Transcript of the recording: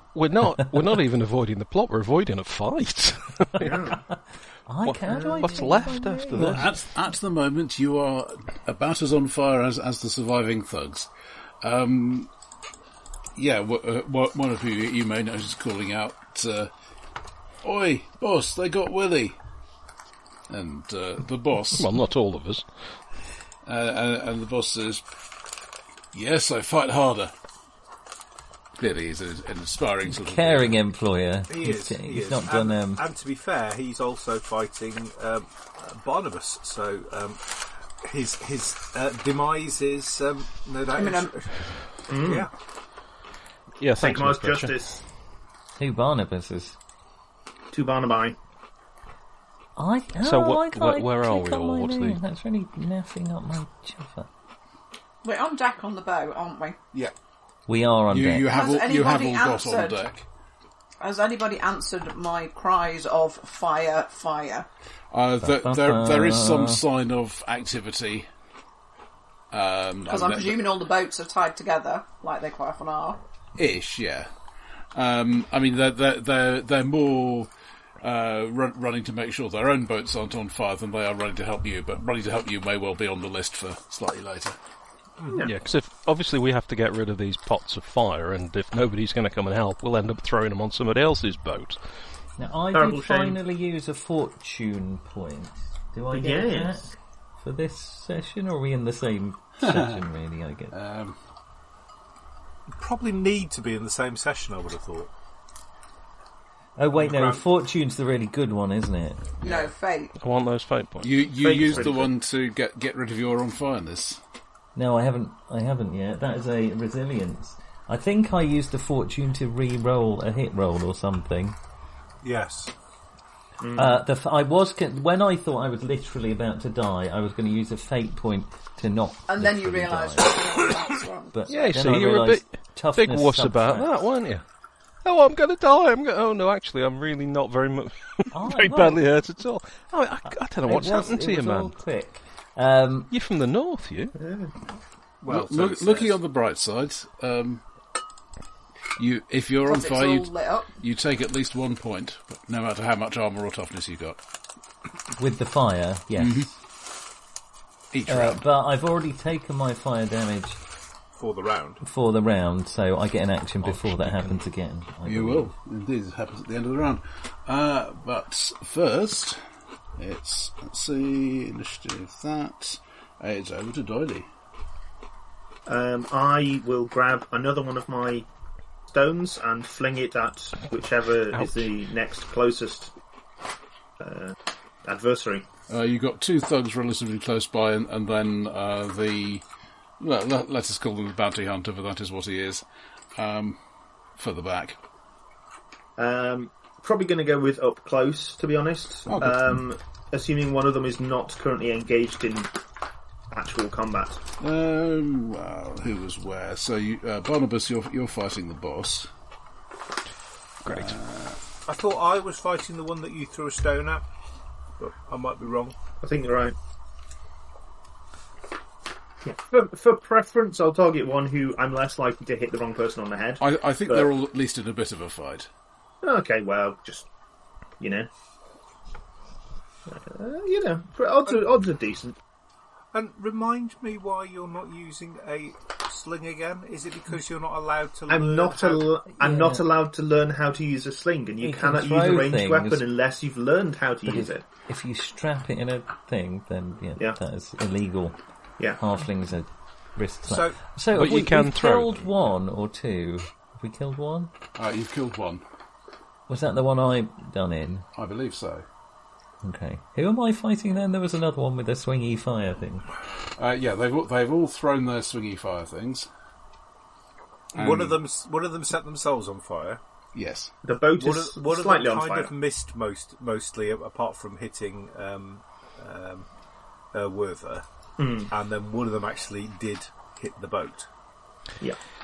We're not. We're not even avoiding the plot. We're avoiding a fight. I What- can, how do I what's change left my after name? that? At, at the moment, you are about as on fire as, as the surviving thugs. Um, yeah, w- uh, w- one of you you may notice is calling out, uh, "Oi, boss! They got Willie!" And uh, the boss, well, not all of us. uh, and, and the boss says, "Yes, I fight harder." Clearly, he's an an aspiring sort of Caring employer. He he's is. he's he is. uh, not done. And, Um, and to be fair, he's also fighting um, Barnabas. So um, his his uh, demise is um, no doubt. I mean, um, Mm, yeah. Yeah, Take thanks. Mars Miss Fletcher. Justice who Barnabas is? to Barnaby. I. So oh, what- I can't wh- where are we click on all? my What's the- name. That's really naffing up my chuffer. we're on deck on the boat, aren't we? Yeah, We are on you, deck. you have Has all, you have all anybody got on answered? deck. Has anybody answered my cries of fire, fire? Uh, th- there, there is some sign of activity. Um, Because I I'm mean, presuming all the boats are tied together, like they quite often are. ish, yeah. Um, I mean, they're they're they're, they're more uh, run, running to make sure their own boats aren't on fire than they are running to help you. But running to help you may well be on the list for slightly later. Yeah, because if obviously we have to get rid of these pots of fire, and if nobody's going to come and help, we'll end up throwing them on somebody else's boat. Now I Terrible did shame. finally use a fortune point. Do I get it back Yes. for this session, or are we in the same session? Really, I guess. Um, Probably need to be in the same session. I would have thought. Oh wait, no, Grand- Fortune's the really good one, isn't it? No, fate. I want those fate points. You you Fate's used pretty the good. one to get get rid of your on fire in this. No, I haven't. I haven't yet. That is a resilience. I think I used the fortune to re-roll a hit roll or something. Yes. Mm. Uh, the, f- I was con- when I thought I was literally about to die. I was going to use a fate point to not. And then you literally realise die. that's wrong. But Yeah, you then see, I you were a realised bit- toughness Big wuss about subtracts. that, weren't you? Oh, I'm going to die. I'm going. Oh no, actually, I'm really not very much, Oh, very right. Uh, badly hurt at all. I, I, I don't know what's It was- happened to it you, was man. all quick. Um, You're from the north, you. Well, so Look, it looking says. on the bright side, um, you if you're on Once it's all fire, you, lit up. you take at least one point, no matter how much armor or toughness you got with the fire, yes. Mm-hmm. each Uh, round. but I've already taken my fire damage for the round. for the round, so I get an action before that happens again. I Oh, You believe. will indeed. It happens at the end of the round. Uh, but first, it's let's see initiative that Uh, it's over to Doily. Um, I will grab another one of my stones and fling it at whichever is the next closest uh, adversary. Uh, you got two thugs relatively close by, and, and then uh, the let, let, let us call him the bounty hunter, but that is what he is. Um, further back, Um, probably going to go with up close, to be honest. Oh, good. um, assuming one of them is not currently engaged in actual combat. um, well, who was where? So, you, uh, Barnabas, you're you're fighting the boss. Great. I thought I was fighting the one that you threw a stone at, but I might be wrong. I think you're right. Yeah. For, for preference, I'll target one who I'm less likely to hit the wrong person on the head. I, I think But- they're all at least in a bit of a fight. Okay, well, just you know, uh, you know, for odds are, odds are decent. And remind me why you're not using a sling again? Is it because you're not allowed to? I'm learn not how- al- I'm not Yeah. allowed to learn how to use a sling, and you, You can cannot use throw a ranged things. weapon unless you've learned how to use if, it. if you strap it in a thing, then yeah, Yeah. that is illegal. Yeah. Halflings are risks. So- so But have you we, can we've throw killed them. one or two. Have we killed one? Uh, you've killed one, Was that the one I done in? I believe so. Okay. Who am I fighting then? There was another one with a swingy fire thing. Uh, yeah, they've all, they've all thrown their swingy fire things. One of them, one of them set themselves on fire. Yes. The boat One is of, one of them slightly kind on fire. of missed most, mostly a- apart from hitting um, um, uh, Werther, and then one of them actually did hit the boat. Yeah.